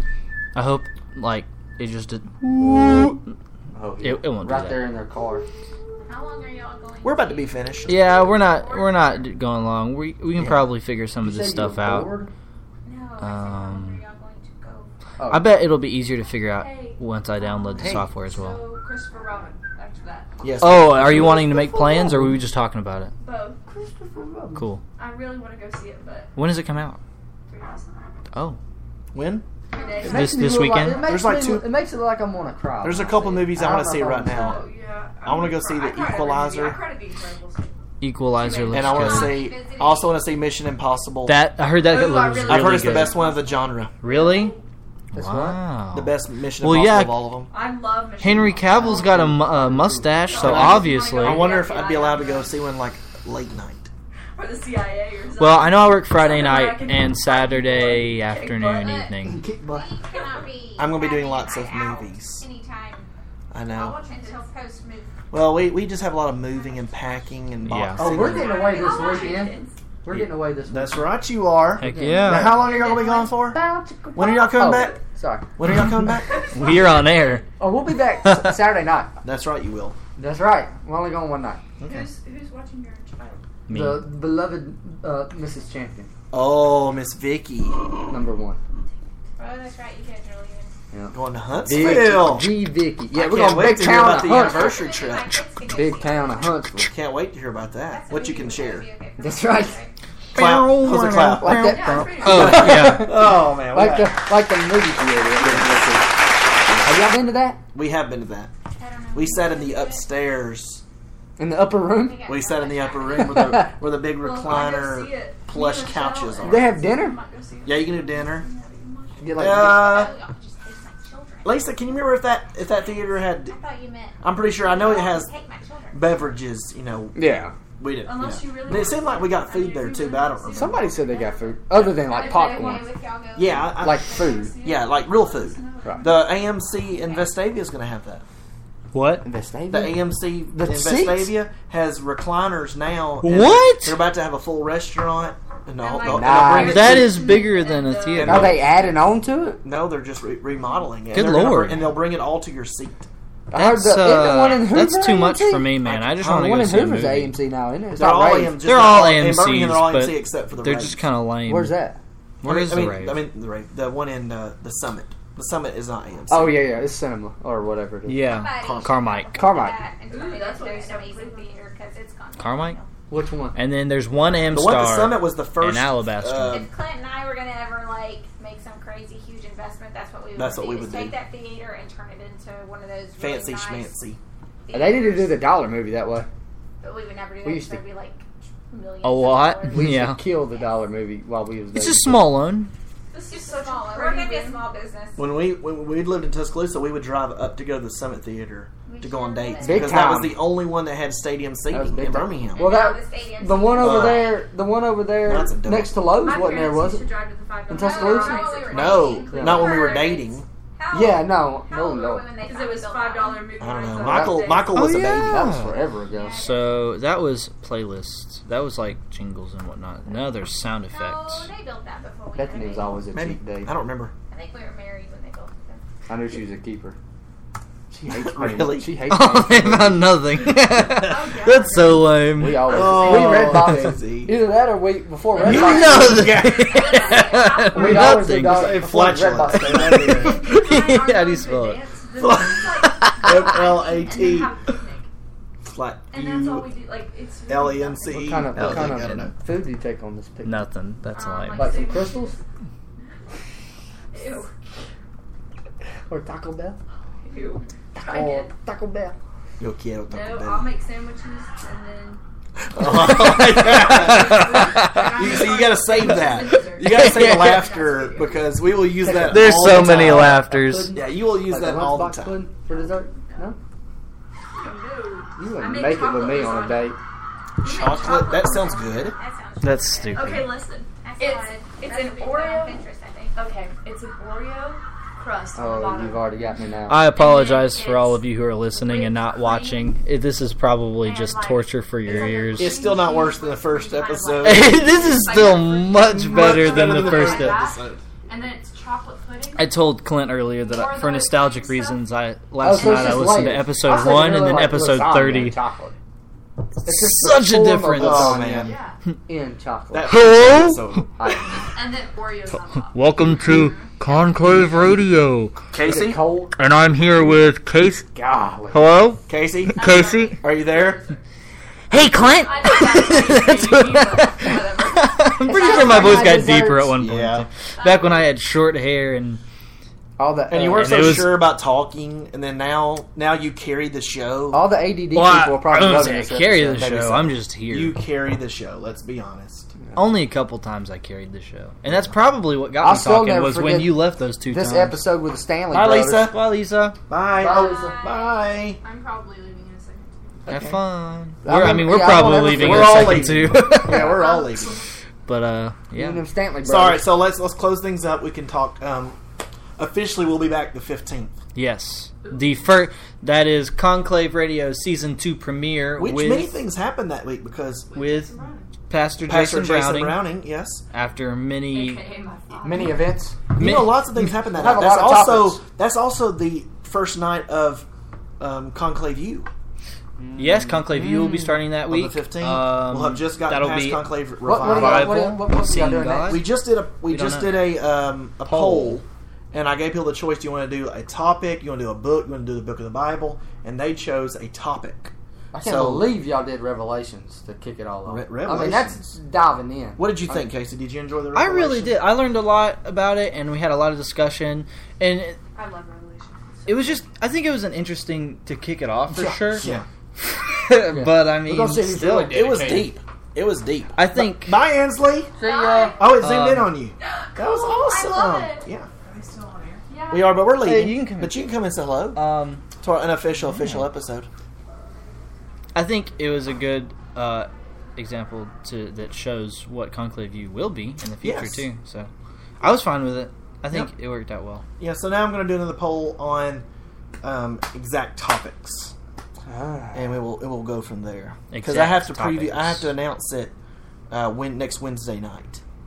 I hope like it just did. Oh, It, it won't do right that. there in their car. How long are y'all going? We're about to be finished. Yeah, we're not we're not d- going long. We we can probably figure some of You this said you were stuff out. bored? No, I said how Um, long are y'all going to go? Oh. I bet it'll be easier to figure out Hey. once I download the Hey. software as well. So Christopher Robin after that. Yes. Oh, are you wanting to make plans, or were we just talking about it? Both. Cool. I really want to go see it, but When does it come out? three hours. Oh, When? Three days. It makes This- me this look weekend? Like, it makes There's like me- two- It makes it look like I'm on a crowd. There's a couple movies I want to see right now, Oh, yeah. I wanna go see The I cried at Equalizer. I cried at The Incredibles. Equalizer looks and I want to good. see. Also, want to see Mission Impossible. that I heard that Ooh, I was really- really I've heard it's good. the best one of the genre. Really? This one? wow. The best Mission Well, Impossible yeah. of all of them. I love Michelle. Henry Cavill's got a mu- uh, mustache, so I- obviously. I Like, wonder yeah, if yeah, I'd be yeah. allowed to go see one like late night. Or the CIA or something. Well, I know I work Friday night and Saturday afternoon, evening. Kick butt. We cannot be I'm gonna be doing having lots of night out movies. Anytime I I know. want until post move. Well, we, we just have a lot of moving and packing and Yeah. boxing. Oh, we're and- getting away this weekend. We're getting away this That's right, you are. Heck Now, yeah, how long are y'all gonna be gone for? weekend. When are y'all coming back? Oh, Sorry. When are y'all coming back? we're on air. Oh, we'll be back s- Saturday night. That's right, you will. That's right. We're only going one night. Who's, who's watching your child? Me. The beloved uh, Mrs. Champion, Oh, Miss Vicky, number one. Oh, that's right. You guys are leaving. going to Huntsville. G. Vicky. I Yeah, can't we're going wait big to hear town about to the Huntsville. anniversary trip. Big town to Huntsville. Can't wait to hear about that. What you can share? That's right. Clap. Who's a clap? Like that. Yeah, it's pretty Oh yeah. Oh man, we, have, Like the like the movie theater. Have y'all been to that? we have been to that. We sat in the upstairs. In the upper room? We sat in the upper room where the, where the big recliner. plush couches are. They have dinner? Yeah, you can do dinner. Get like Uh, Oh, just take my children. Lisa, can you remember if that if that theater had? I thought you meant. um, I'm pretty sure I know it has Take my children. beverages. You know, yeah. we did. Unless you really It seemed like we got food there too, but I don't remember. Somebody said they got food other than like popcorn, With y'all go. Yeah, I, I, like food. yeah, like real food. Right. The AMC in Vestavia is going to have that. What? The Vestavia? AMC The in seats? Vestavia has recliners now. and What? They're about to have a full restaurant. And they'll, like- they'll- they'll Nice. bring it- That is bigger than a theater. Are they adding on to it? no, they're just re- remodeling it. Good They're gonna lord. bring- and they'll bring it all to your seat. I heard That's, the, isn't the one in uh, Hoover that's too much AMC? for me, man. I just Huh, The want to one go in see a Hoover's movie. AMC now, isn't it? It's They're all, not AM, Ray's. just They're not all in Birmingham, they're all AMCs, AMC but except for the They're Rays. just kind of lame. Where's that? I Where mean, is I mean, the rave? I mean, the rave. The one in uh, the Summit. The Summit is not AMC. Oh yeah, yeah, it's cinema or whatever it is. yeah, Somebody Carmike. Carmike. And tell me Ooh, that that's there's what no I easy theater because it's gone. Carmike. Which one? And then there's one M The one at the star. Summit was the first. Alabaster. uh, If Clint and I were gonna ever like make some that that's what we would That's do, what we is would take do. that theater and turn it into one of those really Fancy nice schmancy. They need to do theaters. the dollar movie that way. But we would never do that. We used to- so it'd be like millions. A of lot? dollars. We used Yeah. to kill the dollar movie while we was there. It's a small loan. This is so small. We're gonna be a small business. When we when we lived in Tuscaloosa, we would drive up to go to the Summit Theater to go on dates Big because that was time. the only one that had stadium That was seating big in time. Birmingham. Well, Now that the stadium's the one huge. over Uh, there, the one over there That's a dumb- next to Lowe's My wasn't there, parents was used it? to drive to the five In dollar Oh, bill. Tuscaloosa? No, we were no, oh, dating. not when we were Perfect. dating. How Yeah, old- no, how no, old no. were we when they Because it finally was built five dollar movie. I don't nights know. on Michael Wednesdays. Michael Oh, was a baby. yeah. That was forever ago. So that was playlists. That was like jingles and whatnot. Now there's sound effects. No, they built that before we Bethany was were always a Maybe cheap date. I don't remember. dating. I think we were married when they built it. I knew she was a keeper. She hates me. Really? She hates Oh, they me. found nothing. That's so lame. We always Oh, we read boxes. see. Either that or we before You red box. know Yeah. that. We'd always do nothing. dollar Say before red box. flatulence. How do you spell it? F L A And T have a picnic. flat And that's all we do. Like it's really L E N C. What kind of, Oh, what kind they got of food do you take on this picture? Nothing. That's Oh Um, lame. Like some crystals nothing. Ew. or Taco Bell? Ew. I Oh. Or did. Taco Bell. Yo quiero Taco No, Bell. I'll make sandwiches and then Oh, you, see, you gotta save that. You gotta save the laughter because we will use that. There's all so the many time. laughters. Yeah, you will use Like that a all the lunchbox time. pudding for dessert? No, no. you I wouldn't make make it with me chocolate on a lasagna. date. Chocolate. That sounds good. That sounds That's stupid. Okay, listen. I saw It's it. it's Recipe an found on Oreo. Pinterest, I think. Okay, it's an Oreo crust on the Oh, bottom. you've already got me now. I apologize for all of you who are listening and not watching. It- This is probably just torture for your ears. It's still not worse than the first episode. this is still much better Much than the first episode. episode. and then it's chocolate pudding. I told Clint earlier that I, for nostalgic reasons, I Oh, last so it's night I just listened to layers. I episode thought you one and really then liked episode lasagna thirty. in chocolate. It's Such a form of difference. Oh, lasagna man. yeah, In chocolate. That Hello? episode. I, and then Oreos on top. Welcome to Conclave Radio, is it Casey, cold? and I'm here with Casey. Golly. Hello, Casey, Casey. are you there? Hey, Clint. I know That's that's what. what- whatever. I'm pretty sure my voice got Deserts. deeper at one point. Yeah. Back when I had short hair and All the And you uh, weren't And it so was- sure about talking, and then now, now you carry the show. all the ADD well, I, people are I probably don't loving say I this carry the episode. maybe show. so. I'm just here. You carry the show. Let's be honest. Only a couple times I carried the show, and that's probably what got I'll me still talking never was when forget you left those two This times. episode with the Stanley Bye, brothers. Lisa. Bye, Lisa. Bye. Bye, Oh, Lisa. Bye. I'm probably leaving in a second. Have Okay. fun. I We're, I won't- mean, we're yeah, I won't probably ever leaving in forget- a We're all second too. leaving. Yeah, we're all leaving. but uh, You and yeah. them Stanley brothers. Sorry. So let's let's close things up. We can talk. Um, officially, we'll be back the fifteenth. Yes, the first that is Conclave Radio season two premiere Which with many things happened that week because with Pastor, Pastor Jason, Jason Browning. Browning, yes, after many. AKA my father. Many events. you mi- know, lots of things happened that Have night. a That's lot of also topics. that's also the first night of um, Conclave U yes, Conclave. You will Mm. be starting that on week. the fifteenth. Um, we'll have just gotten that'll past be Conclave What, what, Revival. do y'all- what, do y'all- what, what, Seeing y'all doing God. next? we just did a we, We don't just know. did a um, a Poll. poll. and I gave people the choice: do you want to do a topic? You want to do a book? You want to do the book of the Bible? And they chose a topic. I can't so- believe y'all did Revelations to kick it all off. Re- I mean, that's Revelations. diving in. What did you I think, Casey? Did you enjoy the? I really Revelation? did. I learned a lot about it, and we had a lot of discussion. And it, I love Revelation. it was just, I think it was an interesting to kick it off for Yeah, sure. Yeah, but I mean, We're gonna see if you still, feel it was deep. It was deep. I think Bye, Ansley. See y'all. Oh, it zoomed Um, in on you. That was awesome. love it. Yeah, Are they still on air? Yeah. we are, but we're leaving. you can come in. but you can come and say hello um, to our unofficial official episode. I think it was a good uh, example to that shows what Conclave View will be in the future Yes. too. So I was fine with it. I think it worked out well. Yeah. So now I'm going to do another poll on um, exact topics, Ah. and we will it will go from there because I Exact have to preview. topics. I have to announce it uh, when next Wednesday night